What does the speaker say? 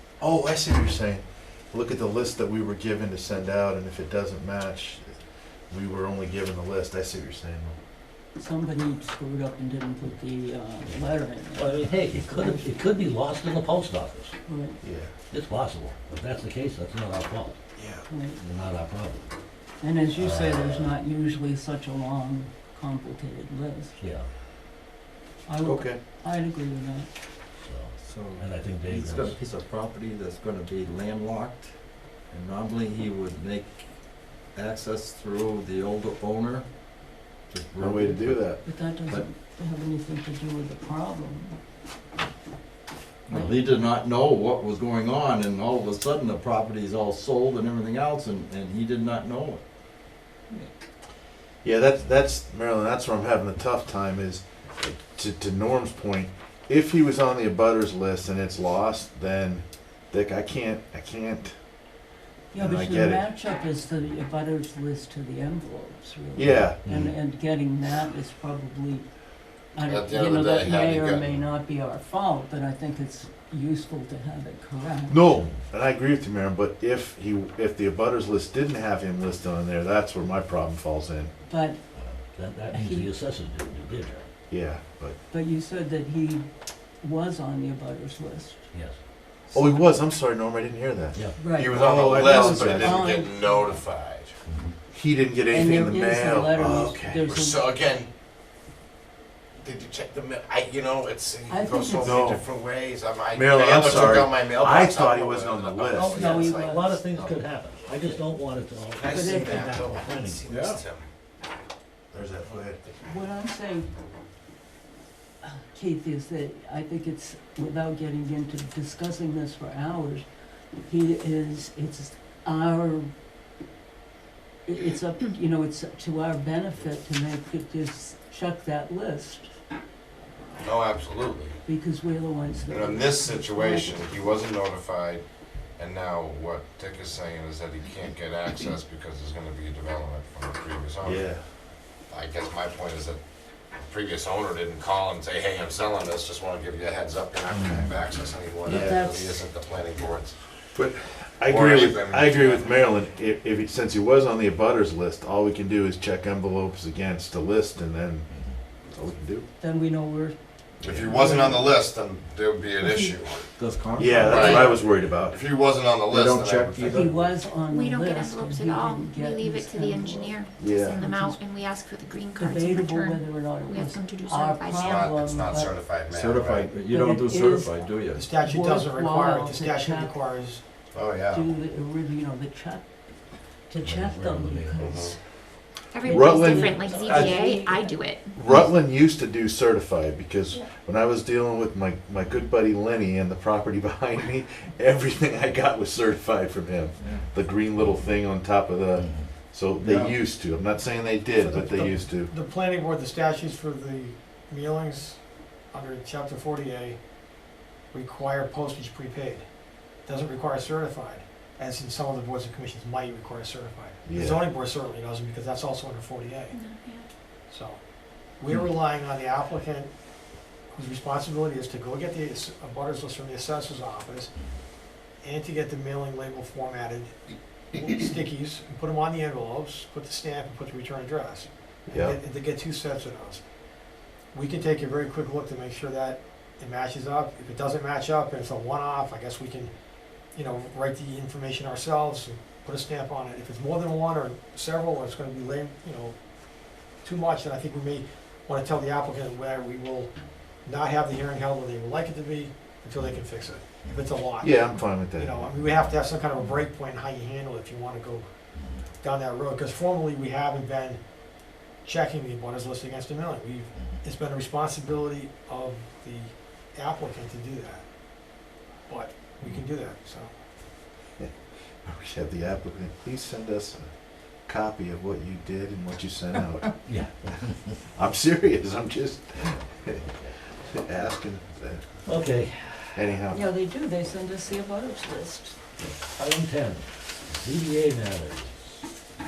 Oh, I see what you're saying. Look at the list that we were given to send out, and if it doesn't match, we were only given the list. I see what you're saying. Somebody screwed up and didn't put the, uh, letter in. Well, I mean, hey, it could, it could be lost in the post office. Right, Yeah. It's possible. If that's the case, that's not our fault, Yeah. right. not our problem. And as you say, there's not usually such a long, complicated list. Yeah, I would, Okay. I'd agree with that. so, So and I think Dave he's got a knows. piece of property that's gonna be landlocked, and normally he would make access through the older owner. just No way to do that. But that doesn't have anything to do with the problem. Well, he did not know what was going on, and all of a sudden, the property's all sold and everything else, and, and he did not know it. Yeah, that's that's Marilyn. That's where I'm having a tough time. Is to, to Norm's point, if he was on the abutters list and it's lost, then Dick, I can't, I can't. Yeah, And I but the get it. matchup is the abutters list to the envelopes, really. Yeah, And, Mhm. and getting that is probably, I At don't, the you end of know, the that day, how may you or got- may not be our fault, but I think it's useful to have it correct. no, and I agree with you, Marilyn. But if he, if the abutters list didn't have him listed on there, that's where my problem falls in. But, Uh, That, that means the assessors didn't do their job, Yeah, but but you said that he was on the abutters list. yes, oh, he was. I'm sorry, Norm. I didn't hear that. yeah. Right. He was Oh, on I the list, know but that. didn't get notified. He didn't get And anything in there the is a mail. letter, Oh, which- okay. there's a, So again, did you check the mail? I, you know, it's, it I can go think so it's- many No. different ways. I might. Marilyn, I I'm ever took sorry. out my mailbox, I thought he don't wasn't know on the where- list. Oh, yeah, No, it's he like- A lot of things could happen. I just don't want it to all. I But see it- that, though. I didn't see Yeah. this, um, There's that foot. what I'm saying, uh, Keith, is that I think it's, without getting into discussing this for hours, he is, it's our, i- it's up, you know, it's to our benefit to make it just check that list, No, Oh, absolutely. because we're the ones that. And in this situation, he wasn't notified, and now what Dick is saying is that he can't get access because there's gonna be a development from the previous owner. Yeah. I guess my point is that the previous owner didn't call and say, hey, I'm selling this, just wanna give you a heads up, you're not gonna have access anymore. That Yeah. really That's- isn't the planning board's. I Or agree with anything. I agree with Marilyn. If, if he, since he was on the abutters list, all we can do is check envelopes against the list, and then that's all we can do. Then we know we're, If he wasn't on the list, then there would be an issue. Does Concom? Yeah, that's what Right. I was worried about. If he wasn't on the They list, don't then I would check think. he was on the We list. don't get envelopes and at he all. didn't We get leave it his to the envelope. engineer to Yeah. send them out, and we ask for the green cards in Debatable return. whether or not it We ask was them to do our certified It's mail. problem, not, it's not but- certified mail, Certified, right? but you don't do But it is- certified, do you? The statute doesn't require it, Worthwhile the to statute check. requires, Oh, yeah. do the, re- you know, the check, to Yeah, check we're them, on the mail. because Rutland- Everybody's different, like ZBA, I do it. Rutland used to do certified because when I was dealing with my, my good buddy Lenny and the property behind me, everything I got was certified from him. The green little thing on top of the. So they Yeah. used to. I'm not saying they did, but they used to. the planning board, the statutes for the mailings under chapter forty A require postage prepaid. Doesn't require certified, as in some of the boards and commissions might require certified. The Yeah. zoning board certainly doesn't, because that's also under forty A, No, yeah. so. We're relying on the applicant, whose responsibility is to go get the ass- a butters list from the assessor's office, and to get the mailing label formatted, stickies, and put them on the envelopes, put the stamp, and put the return address. Yeah. And They get two sets of those. We can take a very quick look to make sure that it matches up. If it doesn't match up, and it's a one-off, I guess we can, you know, write the information ourselves and put a stamp on it. If it's more than one or several, or it's gonna be lame, you know, too much, then I think we may wanna tell the applicant where we will not have the hearing held where they would like it to be until they can fix it, if it's a lot. Yeah, I'm fine with that. You know, I mean, we have to have some kind of a break point in how you handle it if you wanna go down that road, because formally, we haven't been checking the abutters list against the milling. We've, it's been a responsibility of the applicant to do that. But we can do that, so. We should have the applicant, please send us a copy of what you did and what you sent out. Yeah. I'm serious, I'm just asking that. Okay, Anyhow, Yeah, they do, they send us the abutters list. item ten, ZBA matters.